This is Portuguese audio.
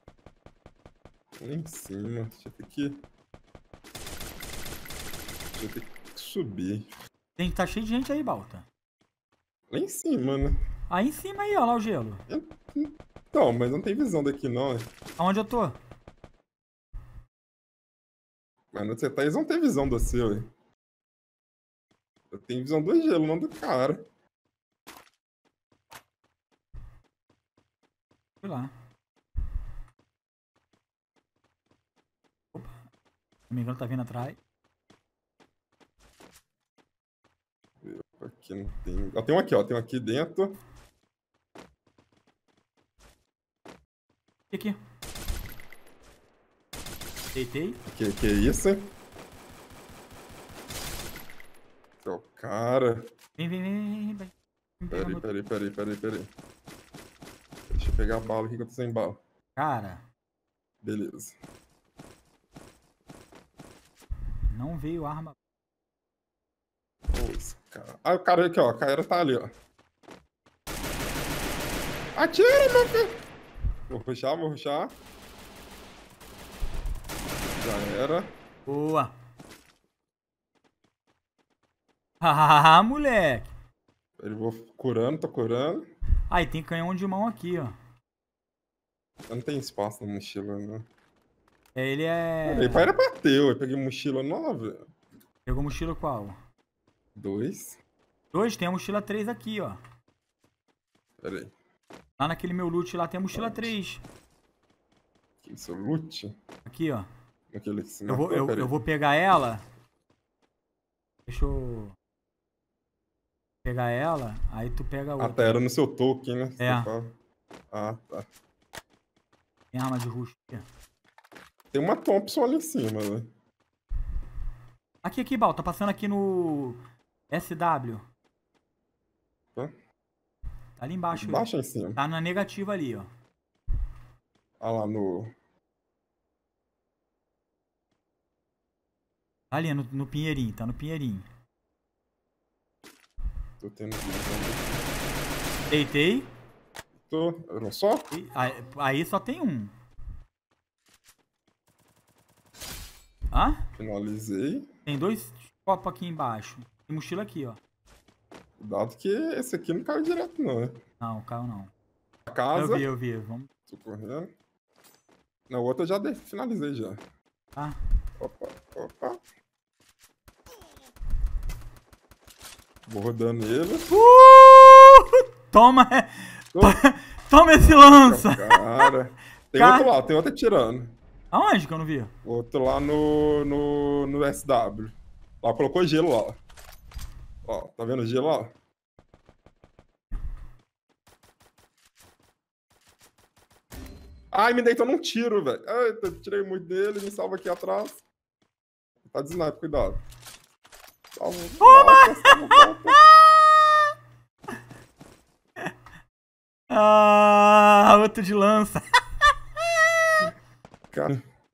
Lá em cima. Deixa eu ter que. Deixa eu ter que subir. Tem, tá cheio de gente aí, Balta. Lá em cima, né? Aí em cima aí, ó, lá o gelo. Então, mas não tem visão daqui não? Aonde eu tô? Mas no você tá, eles não tem visão do seu, hein? Eu tenho visão do gelo, não do cara. Fui lá. Opa. O engano tá vindo atrás. Aqui não tem. Ó, tem um aqui, ó. Tem um aqui dentro. E aqui? Deitei. Que, que isso, hein? Seu cara. Vem, vem, vem, vem, Peraí, peraí, peraí, peraí, peraí. Pegar bala aqui que eu tô sem bala. Cara, Beleza. não veio arma. Esse cara. Ah, o cara aqui, ó. O cara tá ali, ó. Atira, meu filho! Vou ruxar, vou ruxar. Já era. Boa. Ah, moleque. Ele vou curando, tô curando. Aí tem canhão de mão aqui, ó. Eu não tem espaço na mochila, né? É, Ele é. Ele para bateu. Eu peguei mochila nova. Pegou mochila qual? Dois. Dois, tem a mochila 3 aqui, ó. Pera aí. Lá naquele meu loot lá tem a mochila 3. Que isso, loot? Aqui, ó. Aquele que se Eu vou, eu, eu vou pegar ela. Deixa eu. Pegar ela, aí tu pega a Ah, outra. tá. Era no seu token, né? É. fala. Ah, tá. Tem arma de. Tem uma Thompson ali em cima, né? Aqui, aqui, Bal, tá passando aqui no SW. Tá. Tá ali embaixo. Embaixo ou em cima? Tá na negativa ali, ó. Ah lá no. Tá ali, no, no Pinheirinho, tá no Pinheirinho. Tô tendo visão. Deitei. Tô. Um só? e- aí, aí só tem um. Hã? Finalizei. Tem dois copos aqui embaixo. Tem mochila aqui, ó. Cuidado que esse aqui não caiu direto, não, né? Não, caiu não. A casa. Eu vi, eu vi. Vamos. Tô correndo. Na outra eu já de- finalizei já. Tá. Opa, opa. Vou rodando ele. Uh! Toma! Tô. Toma esse lança! Cara. Tem Cara. outro lá, tem outro atirando. Aonde que eu não vi? Outro lá no, no, no SW. Lá, colocou gelo lá. Ó, tá vendo o gelo lá? Ai, me deitou num tiro, velho. Ai, eu tirei muito dele, me salva aqui atrás. Tá de sniper, cuidado. Salva. Ah, outro de lança. Cara,